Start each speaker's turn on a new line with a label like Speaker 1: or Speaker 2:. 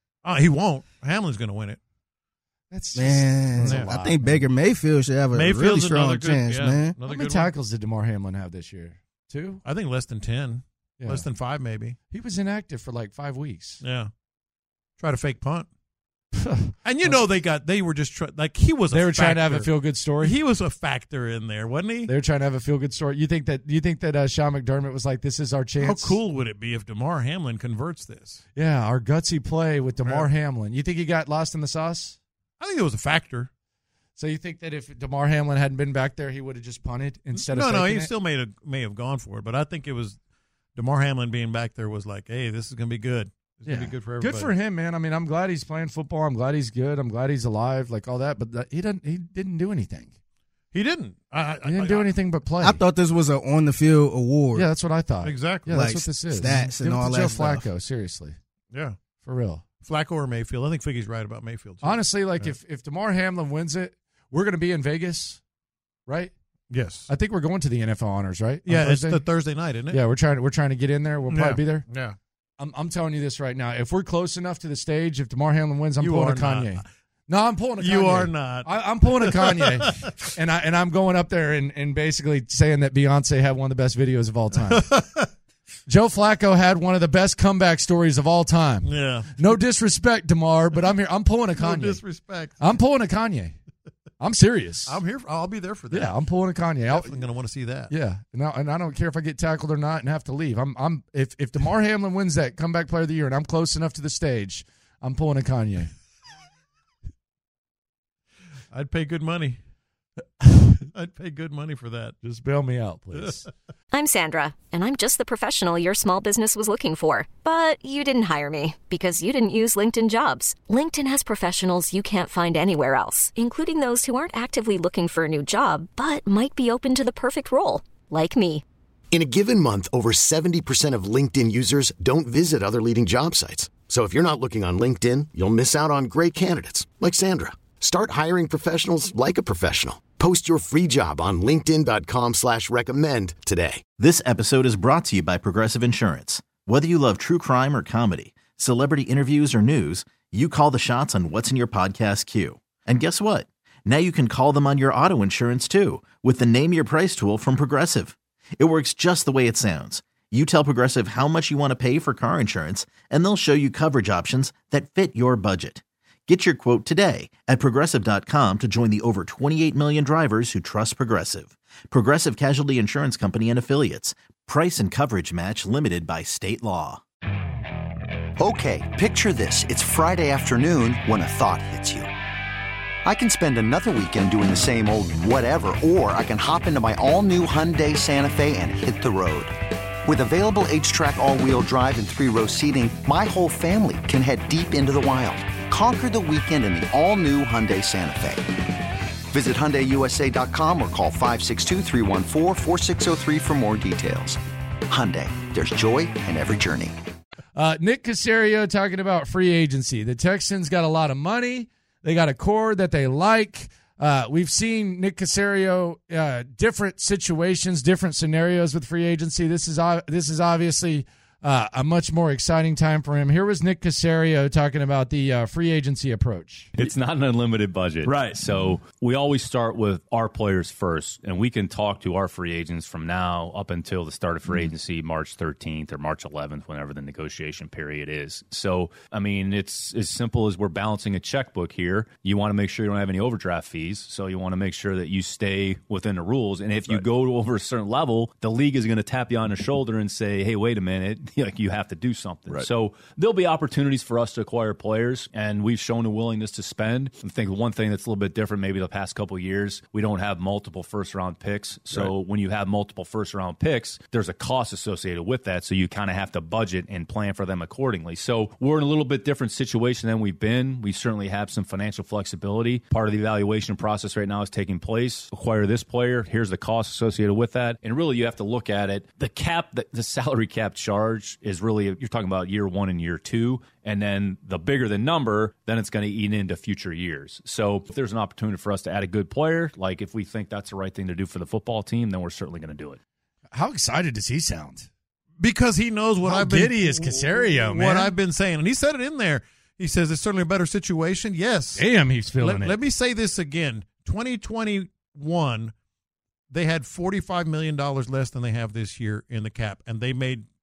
Speaker 1: Uh, he won't. Hamlin's going to win it.
Speaker 2: That's just,
Speaker 3: Man,
Speaker 2: that's a
Speaker 3: I
Speaker 2: lot,
Speaker 3: think
Speaker 2: man.
Speaker 3: Baker Mayfield should have a really strong
Speaker 1: another good
Speaker 3: chance,
Speaker 1: yeah,
Speaker 3: man.
Speaker 2: How many
Speaker 1: Another good one.
Speaker 2: tackles did Damar Hamlin have this year? Two.
Speaker 1: I think less than 10,
Speaker 2: Yeah.
Speaker 1: less than five, maybe.
Speaker 2: He was inactive for like five weeks.
Speaker 1: Yeah. Try to fake punt. And you know, they got, they were just, try, like, he was a
Speaker 2: they were trying to have a
Speaker 1: factor.
Speaker 2: feel good story.
Speaker 1: He was a factor in there, wasn't he?
Speaker 2: they were trying to have a feel good story. You think that? You think that uh, Sean McDermott was like, "This is our
Speaker 1: How
Speaker 2: chance."
Speaker 1: cool would it be if DeMar Hamlin converts this?
Speaker 2: Yeah, our gutsy play with Damar
Speaker 1: Right.
Speaker 2: Hamlin. You think he got lost in the sauce?
Speaker 1: I think it was a factor.
Speaker 2: So you think that if Damar Hamlin hadn't been back there, he would have just punted instead
Speaker 1: no,
Speaker 2: of
Speaker 1: no,
Speaker 2: faking
Speaker 1: he
Speaker 2: it?
Speaker 1: still may have, may have gone for it, but I think it was DeMar Hamlin being back there was like, hey, this is going to be good. It's going to be good for everybody.
Speaker 2: Good for him, man. I mean, I'm glad he's playing football. I'm glad he's good. I'm glad he's alive, like all that. But that, he doesn't. He didn't do anything.
Speaker 1: He didn't. I, I,
Speaker 2: He didn't
Speaker 1: I-
Speaker 2: do anything but play.
Speaker 3: I thought this was an on the field award.
Speaker 2: Yeah, that's what I thought.
Speaker 1: Exactly.
Speaker 2: Yeah,
Speaker 3: Like,
Speaker 2: that's what this is.
Speaker 3: stats
Speaker 2: Give
Speaker 3: and
Speaker 2: it to
Speaker 3: all
Speaker 2: Joe
Speaker 3: that stuff.
Speaker 2: Flacco, seriously,
Speaker 1: Yeah.
Speaker 2: for real.
Speaker 1: Flacco or Mayfield. I think Figgy's right about Mayfield. Too.
Speaker 2: Honestly, like
Speaker 1: Yeah.
Speaker 2: if if Damar Hamlin wins it, we're gonna be in Vegas, right?
Speaker 1: yes.
Speaker 2: I think we're going to the NFL honors, right? On
Speaker 1: yeah, it's
Speaker 2: Thursday?
Speaker 1: the Thursday night, isn't it?
Speaker 2: yeah. We're trying. We're trying to get in there. We'll probably
Speaker 1: Yeah.
Speaker 2: be there.
Speaker 1: Yeah.
Speaker 2: I'm, I'm telling you this right now. If we're close enough to the stage, if Damar Hamlin wins, I'm
Speaker 1: You
Speaker 2: pulling
Speaker 1: are
Speaker 2: a Kanye.
Speaker 1: not.
Speaker 2: No, I'm pulling a Kanye.
Speaker 1: You are not.
Speaker 2: I, I'm pulling a Kanye, and I and I'm going up there and, and basically saying that Beyonce had one of the best videos of all time. Joe Flacco had one of the best comeback stories of all time.
Speaker 1: Yeah.
Speaker 2: No disrespect, Damar, but I'm here. I'm pulling a
Speaker 1: No
Speaker 2: Kanye.
Speaker 1: disrespect.
Speaker 2: I'm pulling a Kanye. I'm serious.
Speaker 1: I'm here. For, I'll be there for that.
Speaker 2: yeah, I'm pulling a Kanye. I'll-
Speaker 1: I'm going to want to see that.
Speaker 2: yeah, and I, and I don't care if I get tackled or not and have to leave. I'm I'm if if Damar Hamlin wins that comeback player of the year and I'm close enough to the stage, I'm pulling a Kanye.
Speaker 1: I'd pay good money. I'd pay good money for that.
Speaker 2: Just bail me out, please.
Speaker 4: I'm Sandra, and I'm just the professional your small business was looking for. But you didn't hire me because you didn't use LinkedIn jobs. LinkedIn has professionals you can't find anywhere else, including those who aren't actively looking for a new job but might be open to the perfect role, like me.
Speaker 5: In a given month, over 70% of LinkedIn users don't visit other leading job sites. So if you're not looking on LinkedIn, you'll miss out on great candidates like Sandra. Start hiring professionals like a professional. Post your free job on linkedin.com/recommend slash recommend today.
Speaker 6: This episode is brought to you by Progressive Insurance. Whether you love true crime or comedy, celebrity interviews or news, you call the shots on what's in your podcast queue. And guess what? Now you can call them on your auto insurance too with the Name Your Price tool from Progressive. It works just the way it sounds. You tell Progressive how much you want to pay for car insurance, and they'll show you coverage options that fit your budget. Get your quote today at progressive.com to join the over 28 million drivers who trust Progressive. Progressive Casualty Insurance Company and Affiliates. Price and coverage match limited by state law.
Speaker 7: Okay, picture this. It's Friday afternoon when a thought hits you. I can spend another weekend doing the same old whatever, or I can hop into my all new Hyundai Santa Fe and hit the road. With available H track, all wheel drive, and three row seating, my whole family can head deep into the wild. Conquer the weekend in the all new Hyundai Santa Fe. Visit HyundaiUSA.com or call 562-314-4603 for more details. Hyundai, there's joy in every journey.
Speaker 2: Uh, Nick Casario talking about free agency. The Texans got a lot of money. They got a core that they like. Uh, we've seen Nick Casario uh, different situations, different scenarios with free agency. This is ob- this is obviously uh, a much more exciting time for him. Here was Nick Casario talking about the uh, free agency approach.
Speaker 8: It's not an unlimited budget.
Speaker 2: Right.
Speaker 8: So we always start with our players first, and we can talk to our free agents from now up until the start of free
Speaker 6: Mm-hmm.
Speaker 8: agency, March 13th or March 11th, whenever the negotiation period is. So, I mean, it's as simple as we're balancing a checkbook here. You want to make sure you don't have any overdraft fees. So you want to make sure that you stay within the rules. And if you go over a certain level, the league is going to tap you on the shoulder and say, hey, wait a minute, like you have to do something.
Speaker 9: Right.
Speaker 8: So there'll be opportunities for us to acquire players, and we've shown a willingness to spend. I think one thing that's a little bit different, maybe the past couple of years, we don't have multiple first round picks. So when you have multiple first round picks, there's a cost associated with that. So you kind of have to budget and plan for them accordingly. So we're in a little bit different situation than we've been. We certainly have some financial flexibility. Part of the evaluation process right now is taking place. Acquire this player. Here's the cost associated with that. And really, you have to look at it. The cap, the, the salary cap charge is really, you're talking about year one and year two. And then the bigger the number, then it's going to eat into future years. So if there's an opportunity for us to add a good player, like if we think that's the right thing to do for the football team, then we're certainly going to do it.
Speaker 2: How excited does he sound?
Speaker 1: because he knows what
Speaker 2: How
Speaker 1: I've been.
Speaker 2: giddy is Casario, man?
Speaker 1: What I've been saying, and he said it in there. He says it's certainly a better situation. Yes.
Speaker 2: Damn, he's feeling
Speaker 1: let,
Speaker 2: it.
Speaker 1: Let me say this again. 2021, they had 45 million dollars less than they have this year in the cap, and they made